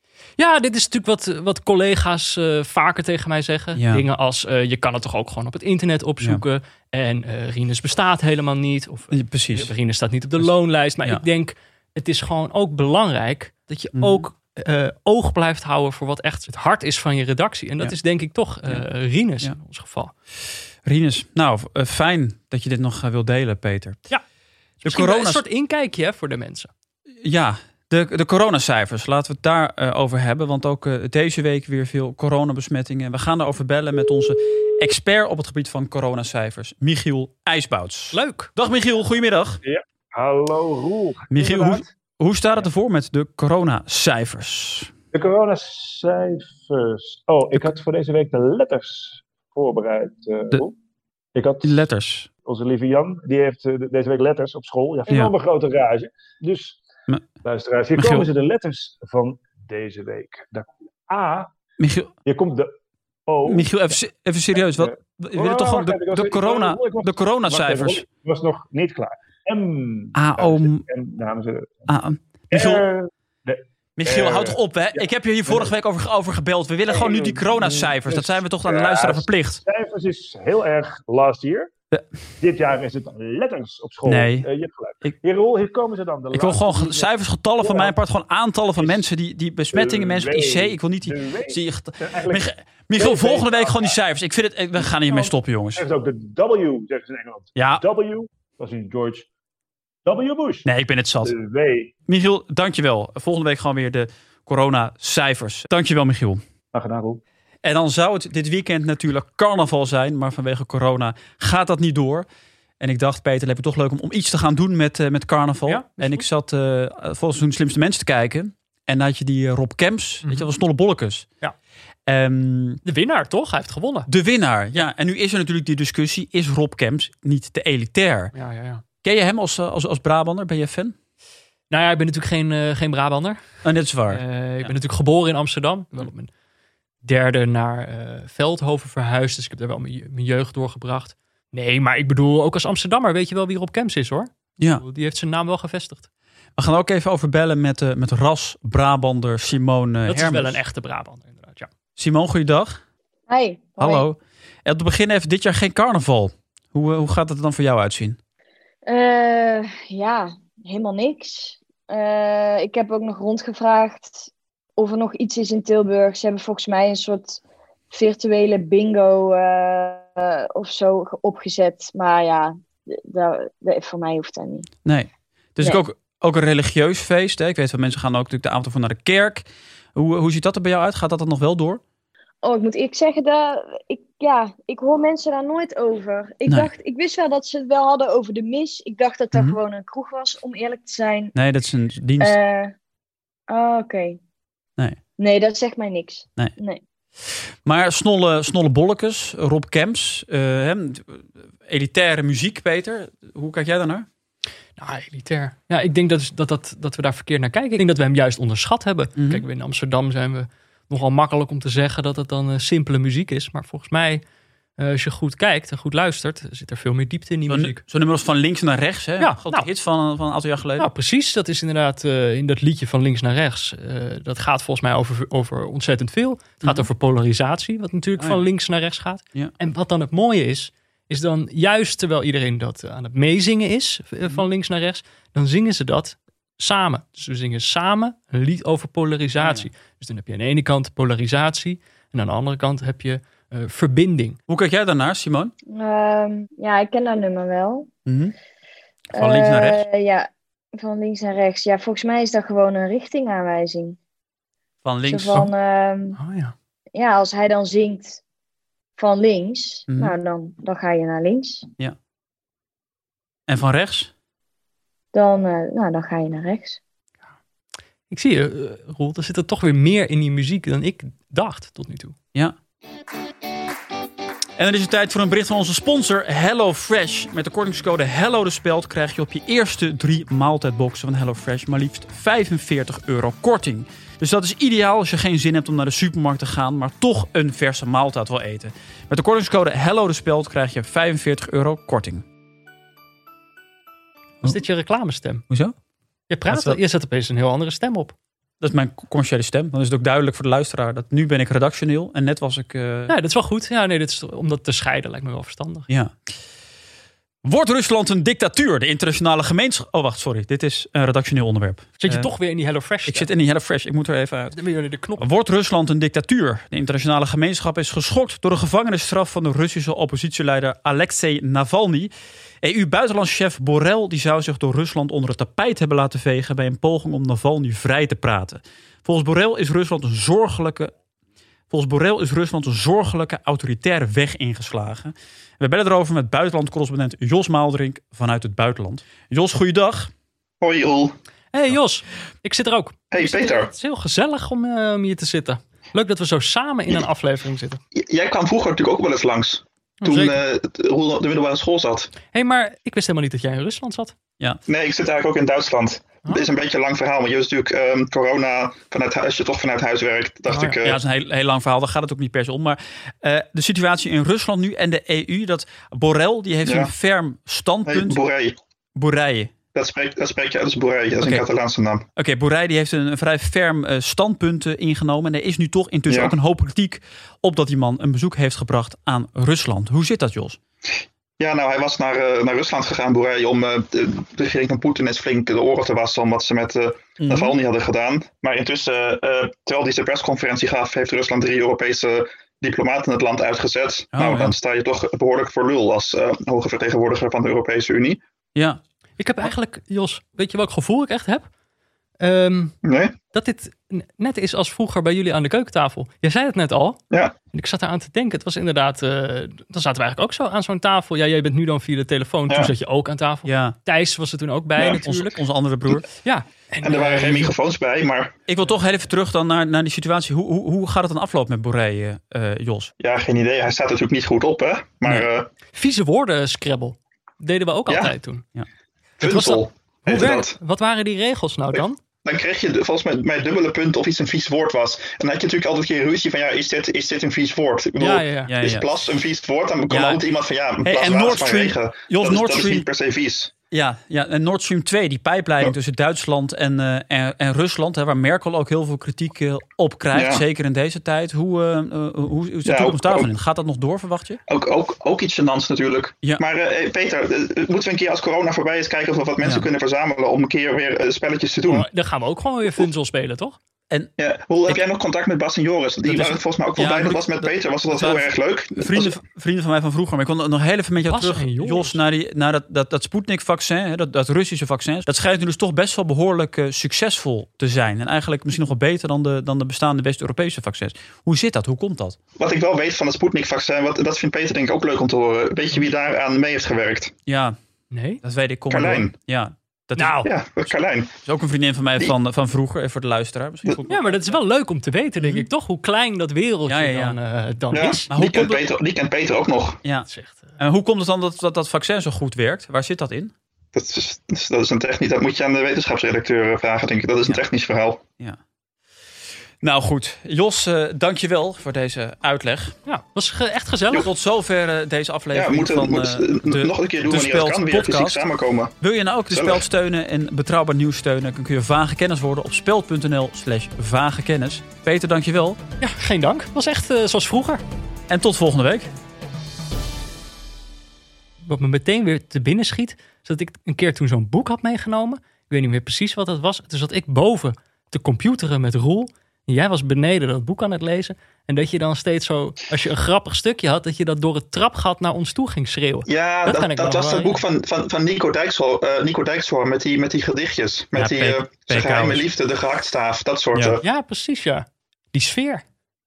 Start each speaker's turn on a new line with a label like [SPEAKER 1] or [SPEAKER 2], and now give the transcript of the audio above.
[SPEAKER 1] Ja, dit is natuurlijk wat, wat collega's eh, vaker tegen mij zeggen.
[SPEAKER 2] Ja.
[SPEAKER 1] Dingen als, eh, je kan het toch ook gewoon op het internet opzoeken. En eh Rinus bestaat helemaal niet. Of eh,
[SPEAKER 2] precies.
[SPEAKER 1] Rinus staat niet op de
[SPEAKER 2] Dus-
[SPEAKER 1] loonlijst. Maar
[SPEAKER 2] Ja.
[SPEAKER 1] ik denk, het is gewoon ook belangrijk dat je
[SPEAKER 2] Mhm.
[SPEAKER 1] ook eh, oog blijft houden voor wat echt het hart is van je redactie. En dat
[SPEAKER 2] Ja.
[SPEAKER 1] is denk ik toch eh
[SPEAKER 2] Ja.
[SPEAKER 1] Rinus
[SPEAKER 2] Ja.
[SPEAKER 1] in ons geval.
[SPEAKER 2] Rinus, nou eh, fijn dat je dit nog eh, wilt delen Peter.
[SPEAKER 1] Ja.
[SPEAKER 2] De,
[SPEAKER 1] Misschien wel
[SPEAKER 2] corona,
[SPEAKER 1] Een soort inkijkje hè, voor de mensen.
[SPEAKER 2] ja, de, de coronacijfers, laten we het daarover over hebben. Want ook eh, deze week weer veel coronabesmettingen. We gaan daarover bellen met onze expert op het gebied van coronacijfers. Michiel IJsbouts.
[SPEAKER 1] Leuk.
[SPEAKER 2] Dag Michiel, goedemiddag.
[SPEAKER 3] Hallo Roel.
[SPEAKER 2] Michiel, hoe,
[SPEAKER 3] Inderdaad,
[SPEAKER 2] Hoe staat het ervoor met de coronacijfers?
[SPEAKER 3] De coronacijfers. Oh, ik had voor deze week de letters voorbereid, eh,
[SPEAKER 2] De-
[SPEAKER 3] Roel. Ik had
[SPEAKER 2] Die letters.
[SPEAKER 3] onze lieve Jan, die heeft eh, de- deze week letters op school. Ja,
[SPEAKER 2] Ja.
[SPEAKER 3] van een grote rage. Dus,
[SPEAKER 2] Maar-
[SPEAKER 3] luisteraars, hier
[SPEAKER 2] Michiel-
[SPEAKER 3] komen ze de letters van deze week. Daar komt de A,
[SPEAKER 2] Michiel,
[SPEAKER 3] hier komt de O.
[SPEAKER 2] Michiel even, se- even serieus. Wat,
[SPEAKER 3] Eh,
[SPEAKER 2] we willen toch gewoon
[SPEAKER 3] Oh. wacht
[SPEAKER 2] de,
[SPEAKER 3] even, ik was
[SPEAKER 2] de,
[SPEAKER 3] even-
[SPEAKER 2] corona,
[SPEAKER 3] ik was-
[SPEAKER 2] de
[SPEAKER 3] Wacht
[SPEAKER 2] coronacijfers.
[SPEAKER 3] even, Roel, Ik was nog niet klaar. M.
[SPEAKER 2] AO.
[SPEAKER 3] En dames en heren.
[SPEAKER 2] Ah, Michiel,
[SPEAKER 3] R.
[SPEAKER 2] Michiel
[SPEAKER 3] eh,
[SPEAKER 2] houd toch op. Hè? Ik heb je hier vorige week over, over gebeld. We willen gewoon nu die coronacijfers. Dat zijn we toch aan de
[SPEAKER 3] Ja,
[SPEAKER 2] luisteraar verplicht.
[SPEAKER 3] cijfers is heel erg last year.
[SPEAKER 2] Ja.
[SPEAKER 3] Dit jaar is het letters op school.
[SPEAKER 2] Nee.
[SPEAKER 3] Eh, je hebt gelijk.
[SPEAKER 2] Ik-
[SPEAKER 3] Hier, Roel, hier komen ze dan. De
[SPEAKER 2] Ik wil
[SPEAKER 3] laatste
[SPEAKER 2] gewoon ge-
[SPEAKER 3] die-
[SPEAKER 2] cijfers, getallen van
[SPEAKER 3] Ja.
[SPEAKER 2] mijn part. Gewoon aantallen van
[SPEAKER 3] Is
[SPEAKER 2] mensen die, die besmettingen,
[SPEAKER 3] de
[SPEAKER 2] mensen op IC.
[SPEAKER 3] week.
[SPEAKER 2] Ik wil niet die...
[SPEAKER 3] De week-
[SPEAKER 2] zie je get-
[SPEAKER 3] eh, eigenlijk Oh.
[SPEAKER 2] Mich- Michiel,
[SPEAKER 3] week-
[SPEAKER 2] volgende week gewoon die cijfers. Ik vind het... We gaan hiermee stoppen, jongens.
[SPEAKER 3] zeggen ze ook de W, zeggen ze in Engeland.
[SPEAKER 2] Ja,
[SPEAKER 3] W, was in George W. Bush.
[SPEAKER 2] Ah. nee, ik ben het zat.
[SPEAKER 3] De W.
[SPEAKER 2] Michiel, dankjewel. Volgende week gewoon weer de coronacijfers. Dankjewel, Michiel.
[SPEAKER 3] Nou, gedaan, Roel.
[SPEAKER 2] En dan zou het dit weekend natuurlijk carnaval zijn, maar vanwege corona gaat dat niet door. En ik dacht, Peter, lijkt me toch leuk om, om iets te gaan doen met, eh, met carnaval.
[SPEAKER 1] Ja, dat is
[SPEAKER 2] en ik
[SPEAKER 1] goed.
[SPEAKER 2] zat eh, volgens toen slimste mensen te kijken. En dan had je die eh, Rob Kemps, weet je, wel, Snolle Bollekes.
[SPEAKER 1] Mhm. Ja.
[SPEAKER 2] Ehm,
[SPEAKER 1] De winnaar, toch? Hij heeft gewonnen.
[SPEAKER 2] de winnaar. Ja, en nu is er natuurlijk die discussie, is Rob Kemps niet te elitair?
[SPEAKER 1] Ja, ja, ja.
[SPEAKER 2] Ken je hem als, eh, als, als Brabander? Ben je fan?
[SPEAKER 1] Nou ja, ik ben natuurlijk geen, eh, geen Brabander.
[SPEAKER 2] En dat is waar. Mm.
[SPEAKER 1] Eh, ik ben natuurlijk geboren in Amsterdam. Ik ben op mijn derde naar eh, Veldhoven verhuisd. Dus ik heb daar wel mijn, je- mijn jeugd doorgebracht. Nee, maar ik bedoel, ook als Amsterdammer weet je wel wie er op Camps is hoor. Ik
[SPEAKER 2] Ja. Eh,
[SPEAKER 1] bedoel, Die heeft zijn naam wel gevestigd.
[SPEAKER 2] We gaan ook even over bellen met, eh, met Ras Brabander Simone
[SPEAKER 1] Dat is
[SPEAKER 2] Hermens.
[SPEAKER 1] wel een echte Brabander inderdaad, ja.
[SPEAKER 2] Simone, goeiedag.
[SPEAKER 4] Hi. hoi.
[SPEAKER 2] Hallo. En op het begin even dit jaar geen carnaval. Hoe, eh, hoe gaat het er dan voor jou uitzien?
[SPEAKER 4] Eh, ja, helemaal niks. Eh, ik heb ook nog rondgevraagd of er nog iets is in Tilburg. Ze hebben volgens mij een soort virtuele bingo eh, eh, of zo ge- opgezet. Maar ja, d- daar- daar- voor mij hoeft dat niet.
[SPEAKER 2] Nee. Dus
[SPEAKER 4] Nee.
[SPEAKER 2] ook, ook een religieus feest. Hè? Ik weet wel, mensen gaan ook natuurlijk de avond ervoor naar de kerk. Hoe, eh, hoe ziet dat er bij jou uit? Gaat dat dan nog wel door?
[SPEAKER 4] Oh, ik moet eerlijk zeggen, daar, ik, ja, ik hoor mensen daar nooit over. Ik,
[SPEAKER 2] Nee.
[SPEAKER 4] dacht, ik wist wel dat ze het wel hadden over de mis. Ik dacht dat dat
[SPEAKER 2] Mhm.
[SPEAKER 4] gewoon een kroeg was, om eerlijk te zijn.
[SPEAKER 2] Nee, dat is een dienst.
[SPEAKER 4] Eh, oh, oké.
[SPEAKER 2] Dus- Nee.
[SPEAKER 4] Nee, dat zegt mij niks.
[SPEAKER 2] Maar snolle, snolle bollekes, Rob Kemps, eh, hè, elitaire muziek, Peter. Hoe kijk jij daarnaar?
[SPEAKER 1] Nou, elitair. Ja, ik denk dat, dat, dat, dat we daar verkeerd naar kijken. Ik denk dat we hem juist onderschat hebben.
[SPEAKER 2] Mhm.
[SPEAKER 1] Kijk, in Amsterdam zijn we nogal makkelijk om te zeggen dat het dan eh, simpele muziek is. Maar volgens mij, eh, als je goed kijkt en goed luistert, zit er veel meer diepte in die
[SPEAKER 2] Zo'n
[SPEAKER 1] muziek.
[SPEAKER 2] zo'n nummer als van links naar rechts. Hè?
[SPEAKER 1] Ja,
[SPEAKER 2] Grote
[SPEAKER 1] nou.
[SPEAKER 2] hit van, van een aantal jaar geleden.
[SPEAKER 1] Nou, precies. Dat is inderdaad eh, in dat liedje van links naar rechts. eh, dat gaat volgens mij over, over ontzettend veel. Het gaat
[SPEAKER 2] Mhm.
[SPEAKER 1] over polarisatie, wat natuurlijk
[SPEAKER 2] Oh ja.
[SPEAKER 1] van links naar rechts gaat.
[SPEAKER 2] Ja.
[SPEAKER 1] En wat dan het mooie is, is dan juist terwijl iedereen dat eh, aan het meezingen is, eh,
[SPEAKER 2] Mhm.
[SPEAKER 1] van links naar rechts, dan zingen ze dat samen. Dus we zingen samen een lied over
[SPEAKER 2] Oh,
[SPEAKER 1] polarisatie. Dus dan heb je aan de ene kant polarisatie en aan de andere kant heb je eh, verbinding.
[SPEAKER 2] Hoe kijk jij daarnaar, Simon?
[SPEAKER 4] Ehm, ja, ik ken dat nummer wel.
[SPEAKER 2] Van links naar rechts.
[SPEAKER 4] Eh, ja, van links naar rechts. Ja, volgens mij is dat gewoon een richtingaanwijzing.
[SPEAKER 2] Van links.
[SPEAKER 4] Zo van, ehm,
[SPEAKER 1] Oh ja.
[SPEAKER 4] ja, als hij dan zingt van links,
[SPEAKER 2] Mhm.
[SPEAKER 4] nou dan, dan ga je naar links.
[SPEAKER 2] En van rechts?
[SPEAKER 4] Dan, eh, nou, dan ga je naar rechts.
[SPEAKER 1] Ik zie je, eh, Roel, er zit er toch weer meer in die muziek dan ik dacht tot nu toe.
[SPEAKER 2] En dan is het tijd voor een bericht van onze sponsor HelloFresh. Met de kortingscode HELLO de Speld krijg je op je eerste drie maaltijdboxen van HelloFresh maar liefst 45 euro korting. Dus dat is ideaal als je geen zin hebt om naar de supermarkt te gaan, maar toch een verse maaltijd wil eten. Met de kortingscode HELLO de Speld krijg je 45 euro korting. Oh.
[SPEAKER 1] Is dit je reclamestem?
[SPEAKER 2] Hoezo?
[SPEAKER 1] Je
[SPEAKER 2] Dat
[SPEAKER 1] praat,
[SPEAKER 2] is wel-
[SPEAKER 1] je zet opeens een heel andere stem op.
[SPEAKER 2] Dat is mijn commerciële stem. Dan is het ook duidelijk voor de luisteraar dat nu ben ik redactioneel en net was ik... eh,
[SPEAKER 1] Ja, dat is wel goed. Ja, nee, dit is, om dat te scheiden lijkt me wel verstandig.
[SPEAKER 2] Ja. Wordt Rusland een dictatuur? De internationale gemeenschap. Oh, wacht, sorry. Dit is een redactioneel onderwerp.
[SPEAKER 1] Zit je
[SPEAKER 2] Eh,
[SPEAKER 1] toch weer in die HelloFresh?
[SPEAKER 2] Ik zit in die HelloFresh. Ik moet er even uit.
[SPEAKER 1] Dan ben je de knop.
[SPEAKER 2] Wordt Rusland een dictatuur? De internationale gemeenschap is geschokt door de gevangenisstraf van de Russische oppositieleider Alexei Navalny. EU-buitenlandschef Borrell die zou zich door Rusland onder het tapijt hebben laten vegen bij een poging om Navalny vrij te praten. Volgens Borrell is Rusland een zorgelijke. Volgens Borrell is Rusland een zorgelijke autoritaire weg ingeslagen. We bellen erover met buitenlandcorrespondent Jos Maaldrink vanuit het buitenland. Jos, goeiedag.
[SPEAKER 5] Hoi Roel.
[SPEAKER 1] hey, Jos, ik zit er ook.
[SPEAKER 5] Hey Peter,
[SPEAKER 1] Het is heel gezellig om, eh, om hier te zitten. Leuk dat we zo samen in een aflevering zitten.
[SPEAKER 5] j- jij kwam vroeger natuurlijk ook wel eens langs. Toen
[SPEAKER 1] Oh, Zeker.
[SPEAKER 5] eh, t- Roel op de middelbare school zat.
[SPEAKER 1] hey, maar ik wist helemaal niet dat jij in Rusland zat.
[SPEAKER 5] Nee, ik zit eigenlijk ook in Duitsland.
[SPEAKER 1] Oh.
[SPEAKER 5] Het is een beetje een lang verhaal, maar je was natuurlijk ehm, corona, vanuit, hu- als je toch vanuit huis werkt, dacht
[SPEAKER 1] Oh,
[SPEAKER 5] ik.
[SPEAKER 1] ja.
[SPEAKER 5] eh,
[SPEAKER 2] Ah, Ja, dat is een heel, heel lang verhaal. Daar gaat het ook niet per se om. Maar eh, de situatie in Rusland nu en de EU. Dat Borrell, die heeft
[SPEAKER 5] Ja.
[SPEAKER 2] een ferm
[SPEAKER 5] hey,
[SPEAKER 2] standpunt.
[SPEAKER 5] Borrell.
[SPEAKER 2] Borrell.
[SPEAKER 5] Dat spreek, dat spreek je uit als Borrell. Dat is
[SPEAKER 2] Oké.
[SPEAKER 5] een Catalaanse naam.
[SPEAKER 2] Oké, Borrell die heeft een, een vrij ferm eh, standpunt eh, ingenomen. En er is nu toch intussen
[SPEAKER 5] Ja.
[SPEAKER 2] ook een hoop kritiek op dat die man een bezoek heeft gebracht aan Rusland. Hoe zit dat, Jos?
[SPEAKER 5] Ja, nou, hij was naar, eh, naar Rusland gegaan, Borrell, om eh, de, de regering van Poetin eens flink de oren te wassen om wat ze met eh
[SPEAKER 2] Mhm.
[SPEAKER 5] Navalny hadden gedaan. Maar intussen, eh, eh, terwijl hij zijn persconferentie gaf, heeft Rusland drie Europese diplomaten het land uitgezet.
[SPEAKER 2] Oh,
[SPEAKER 5] nou,
[SPEAKER 2] ja.
[SPEAKER 5] dan sta je toch behoorlijk voor lul als eh, hoge vertegenwoordiger van de Europese Unie.
[SPEAKER 2] Ja,
[SPEAKER 1] Ik
[SPEAKER 5] Oh.
[SPEAKER 1] heb eigenlijk, Jos, weet je welk gevoel ik echt heb? Ehm,
[SPEAKER 5] Nee?
[SPEAKER 1] dat dit n- net is als vroeger bij jullie aan de keukentafel. Jij zei het net al.
[SPEAKER 5] Ja.
[SPEAKER 1] En ik zat eraan te denken. Het was inderdaad, eh, dan zaten we eigenlijk ook zo aan zo'n tafel. Ja, jij bent nu dan via de telefoon. Toen
[SPEAKER 5] Ja.
[SPEAKER 1] zat je ook aan tafel.
[SPEAKER 2] ja.
[SPEAKER 1] Thijs was er toen ook bij
[SPEAKER 5] Ja,
[SPEAKER 2] Onze,
[SPEAKER 1] natuurlijk.
[SPEAKER 2] onze andere broer.
[SPEAKER 1] Ja.
[SPEAKER 5] En er waren
[SPEAKER 1] eh,
[SPEAKER 5] geen microfoons bij, maar
[SPEAKER 2] Ik wil toch heel even terug dan naar, naar die situatie. Hoe, hoe, hoe gaat het dan aflopen met Borrell, eh, eh, Jos?
[SPEAKER 5] ja, geen idee. Hij staat er natuurlijk niet goed op, hè? Maar
[SPEAKER 2] Nee.
[SPEAKER 5] eh
[SPEAKER 1] Vieze woorden, Scrabble. Deden we ook
[SPEAKER 5] Ja.
[SPEAKER 1] altijd toen.
[SPEAKER 5] Tuntel
[SPEAKER 1] Hoe
[SPEAKER 5] heette
[SPEAKER 1] werkt-
[SPEAKER 5] dat.
[SPEAKER 1] Wat waren die regels nou dan?
[SPEAKER 5] dan kreeg je volgens mij, mij dubbele punten of iets een vies woord was. En dan had je natuurlijk altijd een keer ruzie van, ja, is dit, is dit een vies woord? Ik bedoel,
[SPEAKER 1] Ja, ja, ja.
[SPEAKER 2] Ja,
[SPEAKER 5] is
[SPEAKER 2] ja.
[SPEAKER 5] plas een vies woord? Dan kwam
[SPEAKER 2] Ja.
[SPEAKER 5] altijd iemand van, ja, een
[SPEAKER 2] Hey,
[SPEAKER 5] plas
[SPEAKER 2] en
[SPEAKER 5] water
[SPEAKER 2] Nord
[SPEAKER 5] van
[SPEAKER 2] Stream-
[SPEAKER 5] regen.
[SPEAKER 2] Jos,
[SPEAKER 5] dat, is,
[SPEAKER 2] Nord
[SPEAKER 5] dat is
[SPEAKER 2] Stream-
[SPEAKER 5] niet per se vies.
[SPEAKER 2] Ja, ja, en Nord Stream 2, die pijpleiding
[SPEAKER 5] Ja.
[SPEAKER 2] tussen Duitsland en, eh, en, en Rusland, hè, waar Merkel ook heel veel kritiek eh, op krijgt,
[SPEAKER 5] Ja.
[SPEAKER 2] zeker in deze tijd. Hoe, eh, eh, hoe, hoe zit de
[SPEAKER 5] Ja,
[SPEAKER 2] toekomst
[SPEAKER 5] ook- Eh,
[SPEAKER 2] daarvan
[SPEAKER 5] ook-
[SPEAKER 2] in? Gaat dat nog door, verwacht je?
[SPEAKER 5] Ook, ook, ook iets gênants natuurlijk.
[SPEAKER 2] Ja.
[SPEAKER 5] Maar eh, eh, Peter, eh, moeten we een keer als corona voorbij is kijken of we wat mensen
[SPEAKER 2] Ja.
[SPEAKER 5] kunnen verzamelen om een keer weer eh, spelletjes te doen?
[SPEAKER 1] Oh, dan gaan we ook gewoon weer Funzel spelen, toch?
[SPEAKER 5] Ja. Hoe heb
[SPEAKER 2] Ik-
[SPEAKER 5] jij nog contact met Bas en Joris? Die
[SPEAKER 2] Dat is-
[SPEAKER 5] waren volgens mij ook wel
[SPEAKER 2] Ja,
[SPEAKER 5] bij. Dat
[SPEAKER 2] ik-
[SPEAKER 5] was met
[SPEAKER 2] dat-
[SPEAKER 5] Peter. Was dat
[SPEAKER 2] dat
[SPEAKER 5] heel
[SPEAKER 2] waren
[SPEAKER 5] erg leuk?
[SPEAKER 2] Vrienden, vrienden van mij van vroeger, maar ik wil nog heel even met jou
[SPEAKER 1] Bas
[SPEAKER 2] terug,
[SPEAKER 1] en Joris.
[SPEAKER 2] Jos, naar, die, naar dat, dat, dat Sputnik-vaccin, hè, dat, dat Russische vaccin. Dat schijnt nu dus toch best wel behoorlijk eh, succesvol te zijn. En eigenlijk misschien nog wel beter dan de, dan de bestaande West-Europese vaccins. Hoe zit dat? Hoe komt dat?
[SPEAKER 5] Wat ik wel weet van het Sputnik-vaccin, wat- dat vindt Peter denk ik ook leuk om te horen. Weet je wie daaraan mee heeft gewerkt?
[SPEAKER 2] Ja,
[SPEAKER 1] Nee.
[SPEAKER 2] dat weet ik. Kom
[SPEAKER 5] Carlijn.
[SPEAKER 2] maar door. Ja, dat is-
[SPEAKER 1] Nou,
[SPEAKER 5] Ja, Carlijn.
[SPEAKER 2] is ook een vriendin van mij
[SPEAKER 5] Die-
[SPEAKER 2] van, van vroeger, eh, voor de luisteraar. Misschien vond ik-
[SPEAKER 1] ja, maar dat is wel leuk om te weten, denk ik, toch? Hoe klein dat wereldje
[SPEAKER 2] Mhm. Ja, ja, ja.
[SPEAKER 1] dan, eh, dan
[SPEAKER 5] Ja,
[SPEAKER 1] is.
[SPEAKER 2] Maar
[SPEAKER 5] die,
[SPEAKER 2] hoe
[SPEAKER 5] kent
[SPEAKER 2] komt het-
[SPEAKER 5] Peter, die kent Peter ook nog.
[SPEAKER 2] ja.
[SPEAKER 1] Dat is echt, eh,
[SPEAKER 2] En hoe komt het dan dat, dat dat vaccin zo goed werkt? Waar zit dat in?
[SPEAKER 5] Dat is, dat is- dat is een technisch, dat moet je aan de wetenschapsredacteur eh, vragen, denk ik. Dat is een
[SPEAKER 2] Ja.
[SPEAKER 5] technisch verhaal.
[SPEAKER 2] Nou goed, Jos, eh dankjewel voor deze uitleg.
[SPEAKER 1] ja, was ge- echt gezellig.
[SPEAKER 2] Tot zover eh, deze
[SPEAKER 5] Ja,
[SPEAKER 2] aflevering
[SPEAKER 5] we moeten
[SPEAKER 2] van
[SPEAKER 5] moeten
[SPEAKER 2] eh,
[SPEAKER 5] het, eh,
[SPEAKER 2] de,
[SPEAKER 5] nog een keer doen
[SPEAKER 2] de
[SPEAKER 5] wanneer het kan.
[SPEAKER 2] Speld
[SPEAKER 5] Weer fysiek
[SPEAKER 2] podcast.
[SPEAKER 5] samenkomen.
[SPEAKER 2] Wil je nou ook de
[SPEAKER 5] Gezellig.
[SPEAKER 2] Speld steunen en betrouwbaar nieuws steunen... dan kun je vage kennis worden op speld.nl slash vage kennis. Peter, dankjewel.
[SPEAKER 1] Ja, geen dank. Was echt eh, zoals vroeger.
[SPEAKER 2] En tot volgende week.
[SPEAKER 1] Wat me meteen weer te binnen schiet, is dat ik een keer toen zo'n boek had meegenomen. Ik weet niet meer precies wat dat was. Toen zat ik boven te computeren met Roel. En jij was beneden dat boek aan het lezen. En dat je dan steeds zo, als je een grappig stukje had, dat je dat door het trapgat naar ons toe ging schreeuwen.
[SPEAKER 5] Ja,
[SPEAKER 1] Dat
[SPEAKER 5] dat,
[SPEAKER 1] kan ik
[SPEAKER 5] dat,
[SPEAKER 1] wel
[SPEAKER 5] was
[SPEAKER 1] wel,
[SPEAKER 5] het boek van, van, van Nico Dijkshoorn eh, Nico Dijkshoorn met die, met die gedichtjes. Met
[SPEAKER 2] Ja,
[SPEAKER 5] die
[SPEAKER 2] P-
[SPEAKER 5] eh, zijn
[SPEAKER 2] PK's.
[SPEAKER 5] geheime liefde, de gehaktstaaf, dat soort.
[SPEAKER 2] Ja.
[SPEAKER 5] eh,
[SPEAKER 1] Ja, precies ja. Die sfeer.